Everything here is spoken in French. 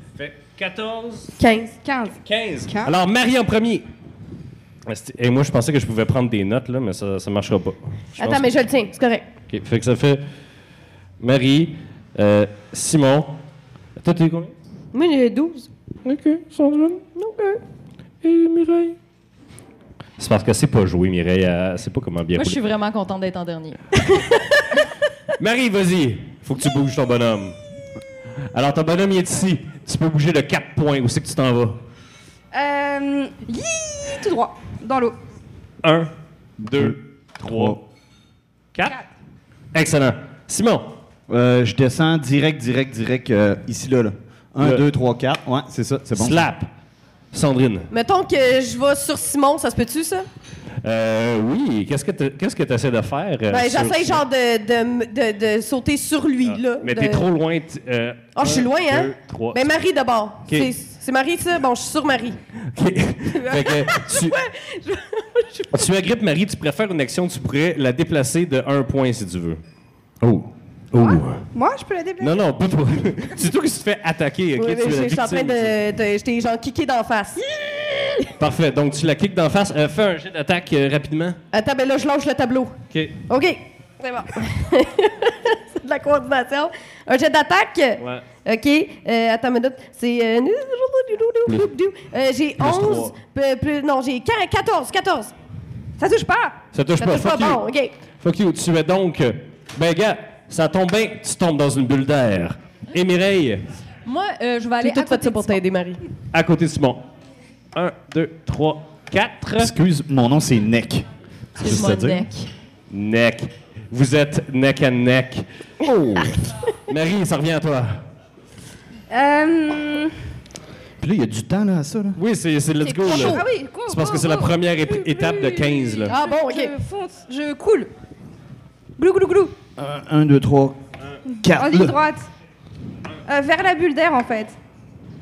Fait 14? 15. 15. 15. Quinze. Alors, Marie en premier. Esti- Et moi, je pensais que je pouvais prendre des notes, là, mais ça ne marchera pas. Je pense Attends, mais je le tiens, c'est correct. que- OK. Fait que ça fait Marie, euh, Simon. Toi, t'es combien? Moi, j'ai 12. OK, Sandrine. OK. Et Mireille. C'est parce que c'est pas joué, Mireille. Elle sait pas comment bien Moi, je rouler. suis vraiment contente d'être en dernier. Marie, vas-y. Faut que tu bouges ton bonhomme. Alors, ton bonhomme, il est ici. Tu peux bouger de 4 points. Où c'est que tu t'en vas? Euh, yi, tout droit, dans l'eau. 1, 2, 3, 4. Excellent. Simon, Euh, je descends direct, direct, direct euh, ici, là. là. 1, Le- 2, 3, 4. Ouais, c'est ça, c'est bon. slap. Sandrine. Mettons que je vais sur Simon, ça se peut-tu, ça? Euh, oui, qu'est-ce que tu essaies de faire? euh, Ben, sur- Ah, j'essaie genre de, de, m- de- de sauter sur lui, là. Mais De- t'es trop loin. t- euh, Ah, je suis un, loin, hein? deux, trois. Ben, Marie d'abord. OK. C'est- C'est Marie, ça? Bon, je suis sur Marie. Ok. Fait que tu- Tu agrippes Marie, tu préfères une action, tu pourrais la déplacer de un point si tu veux. Oh. Moi, je peux la déplacer. Non, non, pas toi. C'est toi qui te fais attaquer. ok? Oui, Tu es la mais je suis en train victime, de. de- je t'ai genre kické d'en face. ça. Parfait, donc tu la kicks d'en face. Euh, fais un jet d'attaque euh, rapidement. Attends, ben là, je lâche le tableau. OK. OK. C'est bon. c'est de la coordination. Un jet d'attaque. Ouais. OK. Euh, attends une minute. C'est. euh, euh, j'ai 11. Plus, plus- non, j'ai 40, 14. 14. Ça touche pas. Ça touche Ça pas. touche pas Fuck you. bon. OK. Fuck you. Tu es donc. euh, Ben, gars, ça tombe bien, tu tombes dans une bulle d'air. Et Mireille, Moi, euh, je vais aller J'ai tout à côté fait ça de pour Simon. t'aider, Marie. à côté de Simon. Un, deux, trois, quatre. Excuse, mon nom, c'est Nick. C'est mon C'est-à-dire? deck. Neck. Vous êtes neck à neck. Oh! Marie, ça revient à toi. Euh, Puis là, il y a du temps là, à ça. Là. Oui, c'est c'est let's go, Ah là. oui, go, C'est parce go, que c'est la go. première ép- étape de 15, là. Ah bon, OK. Je fonce, je coule. Glou, glou, glou. 1, 2, 3, En 4. ligne droite. Euh, vers la bulle d'air, en fait.